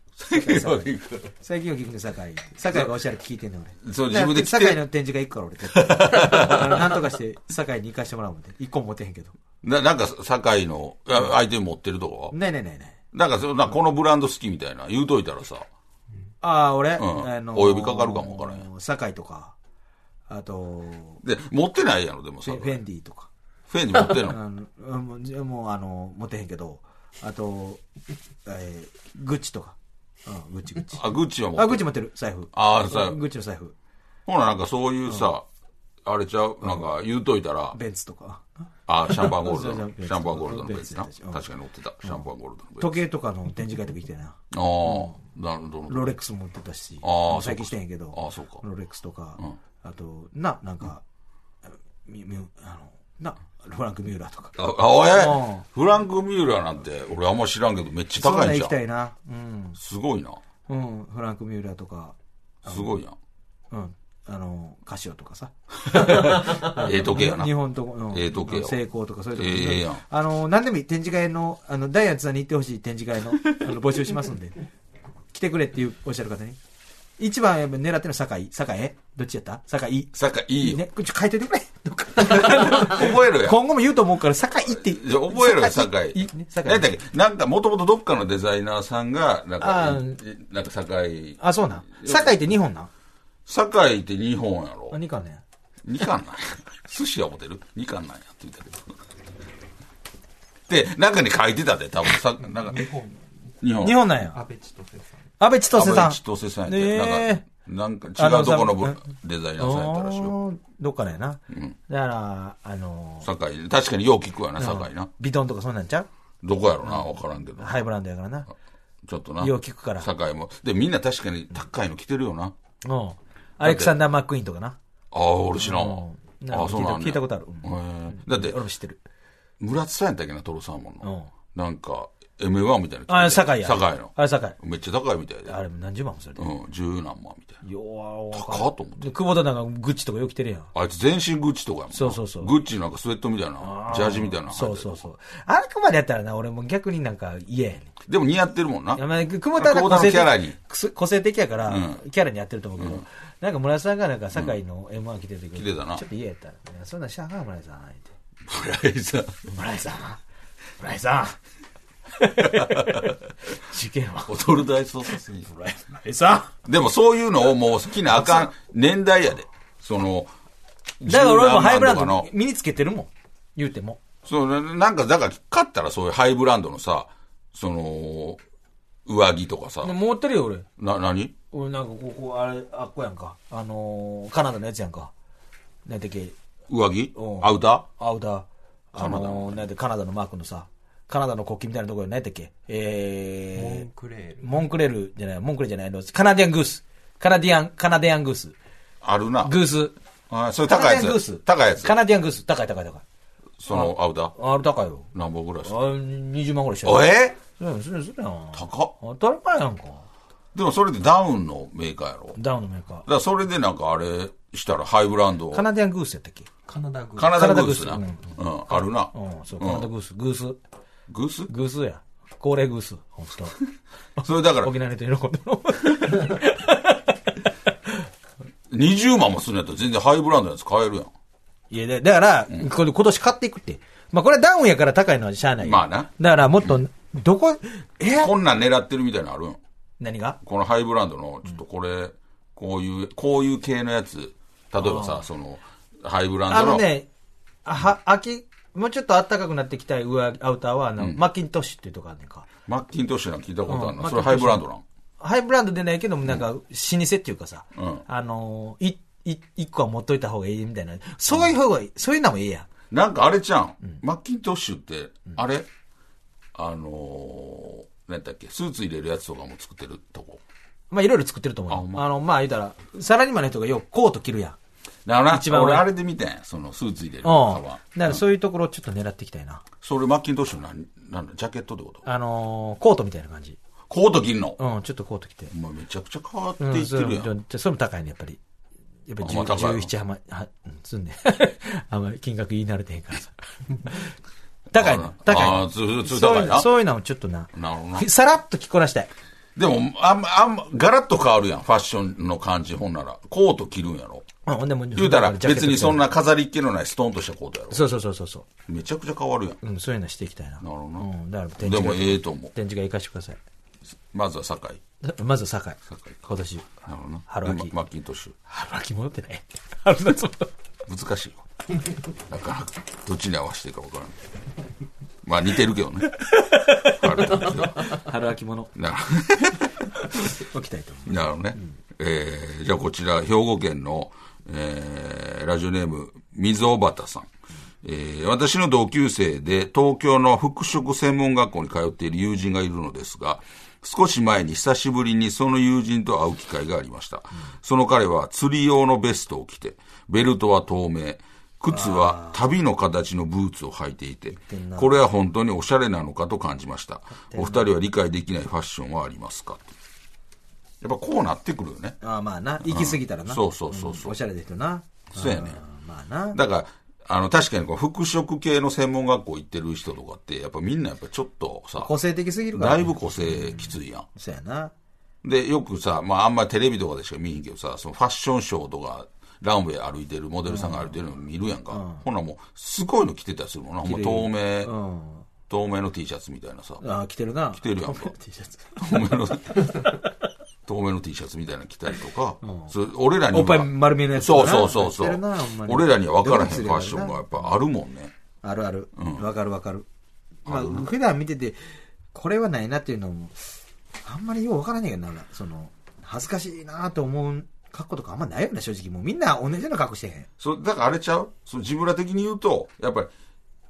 最近よく聞くね、酒井。酒井がおしゃれって聞いてんねん俺。そう自分で聞いて酒井の展示会行くから俺絶対。 あのなんとかして酒井に行かしてもらうもんで。一個も持てへんけど。ななんか、堺の、あアイテム持ってるとこないないないない。なんか、そなんかこのブランド好きみたいな、言うといたらさ、ああ、俺、んあのお呼びかかるかもわからへん酒井とか、あと、で、持ってないやろ、でもフさ。ェフフェェンディとか。ンディ持ってんあの。のうんもうじゃあもう、あの、持てへんけど、あと、えーグッチとか。うん、グッチグッチ。あ、グッチは持ってあ、るグッチ持ってる、財布。あー財布グッチの財布。ほら、なんかそういうさ、あれちゃうなんか、言うといたら、ベンツとか。あ、シャンパンゴールドの、そうそうシャンパンゴールドのベンツな。ベンツうん確かに持ってた。シャンパンゴールドのベンツ。時計とかの展示会とか行きたいな。ああ、なるほど。ロレックスも持ってたし、あーもう最近してんやけど、あーそうかロレックスとか、んあと、な、なんか、ミミュあの、な、フランク・ミューラーとか。あ、あおうんえフランク・ミューラーなんて、俺あんま知らんけど、めっちゃそん高ないんんじ行ゃきたん。いな。うん。すごいな。うん、フランク・ミューラーとか、すごいやん。うん、あの、カシオとかさ。ええ時計やな日。本とこ、うんええ時計よ成功とかそういうとこ。ええやんあの、何でもいい展示会の、あの、ダ イアンツさんに行ってほしい展示会の、あの、募集しますんで。来てくれっていうおっしゃる方に。一番狙ってるの酒井。酒井どっちやった酒井。酒井 いいよ。ね、ちょ、書いといてくれ。どっか覚えろよ。今後も言うと思うから、酒井って。じゃあ覚えろよ、酒い井いね。何やったっ酒井。けなんか、もともとどっかのデザイナーさんが、なんあかー、なんか酒井。あ、そうなん。酒井って2本なん。酒井って2本やろあ、。2かね。 2巻 なんや。寿司はモテる ?2 巻なんやって言ったけど。で、なんかに書いてたで、多分さ、なんか、日本日本。 2本なんや。安倍千歳さん安倍千歳さん。千歳さんやねえって。なんか、なんか違うところのデザイナーさんやったらしいよ。おーどっからやな。だから、あのー、酒井。確かによう聞くわな、酒井な。ビトンとかそんなんちゃうどこやろな、わからんけど。ハイブランドやからな。ちょっとな。よう聞くから酒井も。で、みんな確かに高いの着てるよな。うん。アレクサンダー・マックイーンとかな。ああ、俺知らんわうん。なあんかあ、そうなんだ。聞いた聞いたことあるへえだって俺、も知ってる。村津さんやったっけな、トロサーモンうんの。なんか、M1 みたいなの着てて。あれ、酒井や。酒井のあ。れ、酒井。めっちゃ高いみたいで。あれ、何十万もそれでう。ん、十何万みたいな。よー高っと思って。で久保田なんかグッチとかよく着てるやん。あいつ全身グッチとかやもんな。そうそうそうグッチなんかスウェットみたいな、ジャージみたいなのそ履いうてて。そうそう。あくまでやったらな、俺も逆になんか嫌やねん。でも似合ってるもんな。いやまあ久保田久が保個田性の的キャラに。くす個性的やから、うキャラにやってると思うけど、なんか村井さんがなんか堺の M1 来てる時、来てたなちょっと嫌やったら、ね、そんなんしゃあかん村井さん言って。村井さん。村井さん村井 さん事件は。踊る大捜査線。村井さでもそういうのをもう好きなあかん年代やで。その、んだから俺もハイブラ十何万ンとドかの身につけてるもん。言うても。そう、なんか、だから、買ったらそういうハイブランドのさ、その、上着とかさ、持ってるよ俺。な、何俺なんかここ、あれ、あっこやんか。あのー、カナダのやつやんか。なんてっけ、上着うんアウタアウター、あのー、なんてカナダのマークのさ、カナダの国旗みたいなところ何やったっけモえンクレーー、ルモンクレールじゃない、モンクレールじゃないの、カナディアングース。カナディアン、カナディアングース。ーあるな。グース。あそれ高いカナディアングやーつス。高いやつカ。ナディアングース。高い高い高い。そのアウター。あれ高いよ。何本ぐらいしあた20万ぐらいしちゃおう。えそれそれそれやん。高っ。当たり前やんか。でもそれでダウンのメーカーやろ。だかダウンのメーカらそれでなんかあれしたらハイブランドー。カ。ナディアングースやったっけカナダ軍カナダグースな。カうナんダグ、あるな。うん、そう、カナダグース。グース。グースグースや。高齢グース。ほんと。それだから沖縄の人喜んでる。 20万もするんやったら全然ハイブランドのやつ買えるやん。 いや、だだから、これ今年買っていくって。まあこれはダウンやから高いのはしゃあないよ。まあなだからもっと、どこ、えこんなん狙ってるみたいなのあるん。何がこのハイブランドの、ちょっとこれ、こういう、こういう系のやつ、例えばさ、その、ハイブラあンドのの、ね、あは、秋、もうちょっと暖かくなってきたい上、アウターは、あの、マッキントッシュっていうとこあんねんか。マッキントッシュなんか聞いたことあるうんの。それハイブランドなん。ハイブランドでないけども、なんか、老舗っていうかさ、うんあの、い、い、一個は持っといた方がいいみたいな。そういう方がいい、そういうのもいいやん。なんかあれじゃん。マッキントッシュって、あれあのー、なんだっけ、スーツ入れるやつとかも作ってるとこ。まあいろいろ作ってると思うよ。あほんあの、まあ言うたら、サラリーマンの人がよくコート着るやん。だから一番な、上俺あれで見てん。そのスーツ入れるうカん。バだかン。らそういうところをちょっと狙っていきたいな。それマッキントッシュなん、なんだ、ジャケットってことあのーコートみたいな感じ。コート着んのうん、ちょっとコート着て。お前めちゃくちゃ変わってういん、ってそれるやん。もそれも高いね、やっぱり。やっぱりあまあ高い17、はま、は、うん、すんね。 あんまり金額言い慣れてへんからさ。高いの、高いあのあ、つ、つそう高いいうのな。そういうのもちょっとな。なるほどなさらっと着こなしたい。でも、あんま、あんま、ガラッと変わるやん、ファッションの感じ、ほんなら。コート着るんやろ。うん、ほんでもう言うたら、別にそん。ジなャケット着飾りっ気のないストーンとしたコートやろて。そうそうそうそうそめちゃくちゃ変わるやん。う。うん、そういうのしていきたいな。なるほどなうん、だから展で示も、会、ええと思う。展示会行かしてください。まずは酒井。まず堺。堺今年。なるほどな。春秋でママッキントッシュ。春巻き戻ってない。春巻き戻って難しいよ。なかなか、どっちに合わせていいかわからん。まあ、似てるけど ね。あれだけど春巻き物なを着たいと思う。なるほどね。えーじゃあこちら、兵庫県の、えーラジオネーム、水尾端さん。えー私の同級生で東京の服飾専門学校に通っている友人がいるのですが、少し前に久しぶりにその友人と会う機会がありました。その彼は釣り用のベストを着て、ベルトは透明、靴は旅の形のブーツを履いていて、これは本当におしゃれなのかと感じました。お二人は理解できないファッションはありますかやっぱこうなってくるよね。ああ まあな、行き過ぎたらな。そうそうそうそうおしゃれで人な。そうやねあーまあな。だから、あの、確かにこう、服飾系の専門学校行ってる人とかって、やっぱみんなやっぱちょっとさ、個性的すぎるから、だいぶ個性きついやん。そうやな。で、よくさ、まああんまりテレビとかでしか見えへんけどさ、そのファッションショーとか、ランウェイ歩いてる、モデルさんが歩いてるの見るやんか。ほなもう、すごいの着てたりするもんな。ほんま透明、うん。透明の T シャツみたいなさ。ああ、着てるな。着てるやんか T シャツ。透明の、 透明の T シャツみたいなの着たりとか、それ俺らにはおっぱい丸見えのやつそとうかなそうそうそ着てうるなほんま。に俺らには分からへんでファも映ればッションがやっぱあるもんね。あるある。わかるわかる。まあ、普段見てて、これはないなっていうのも、あんまりようわからないけどな、俺その、恥ずかしいなと思う格好とかあんまないよね、正直。もうみんな同じような格好してへん。それだからあれちゃうその自分ら的に言うと、やっぱり、